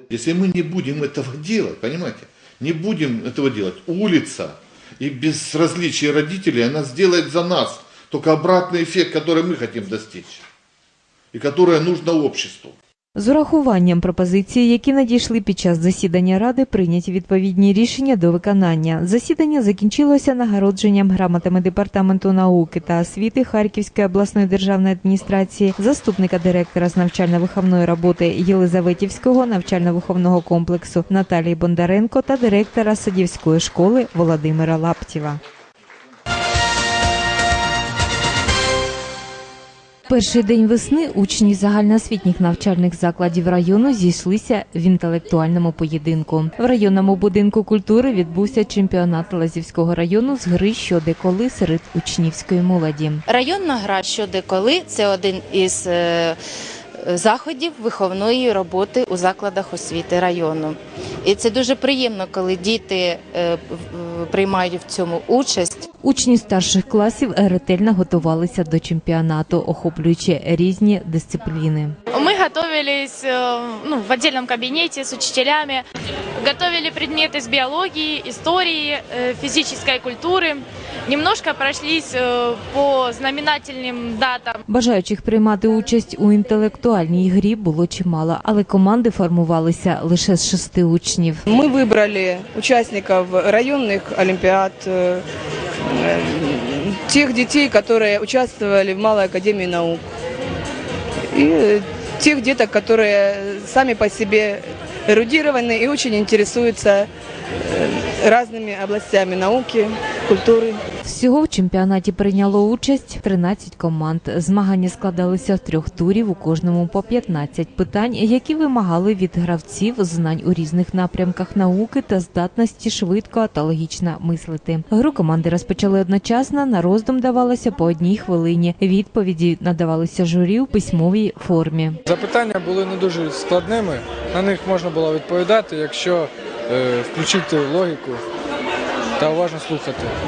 Якщо ми не будемо цього робити, розумієте, не будемо цього робити, вулиця і без безразличие родителей вона зробить за нас тільки обратний ефект, який ми хочемо достичь і який потрібен обществу. З урахуванням пропозицій, які надійшли під час засідання ради, прийняті відповідні рішення до виконання. Засідання закінчилося нагородженням грамотами департаменту науки та освіти Харківської обласної державної адміністрації, заступника директора з навчально-виховної роботи Єлизаветівського навчально-виховного комплексу Наталії Бондаренко та директора садівської школи Володимира Лаптєва. Перший день весни учні загальноосвітніх навчальних закладів району зійшлися в інтелектуальному поєдинку. В районному будинку культури відбувся чемпіонат Лазівського району з гри що де коли серед учнівської молоді. Районна гра «Що, коли» це один із е, заходів виховної роботи у закладах освіти району. І це дуже приємно, коли діти е, приймають в цьому участь. Учні старших класів ретельно готувалися до чемпіонату, охоплюючи різні дисципліни. Ми готувалися е, ну, в окремому кабінеті з учителями, готували предмети з біології, історії, е, фізичної культури немножко прошлись э, по знаменательним датам. Бажаючих приймати участь у інтелектуальній грі було чимало, але команди формувалися лише з шести учнів. Ми вибрали учасників районних олімпіад. Е, тих дітей, которые участвовали в Малой академії наук, і е, тих діток, которые самі по себе эрудированы і очень интересуются е, різними областями науки, культури. Всього в чемпіонаті прийняло участь 13 команд. Змагання складалися з трьох турів, у кожному по 15 питань, які вимагали від гравців знань у різних напрямках науки та здатності швидко та логічно мислити. Гру команди розпочали одночасно. На роздум давалося по одній хвилині. Відповіді надавалися журі в письмовій формі. Запитання були не дуже складними. На них можна було відповідати, якщо е, включити логіку та уважно слухати.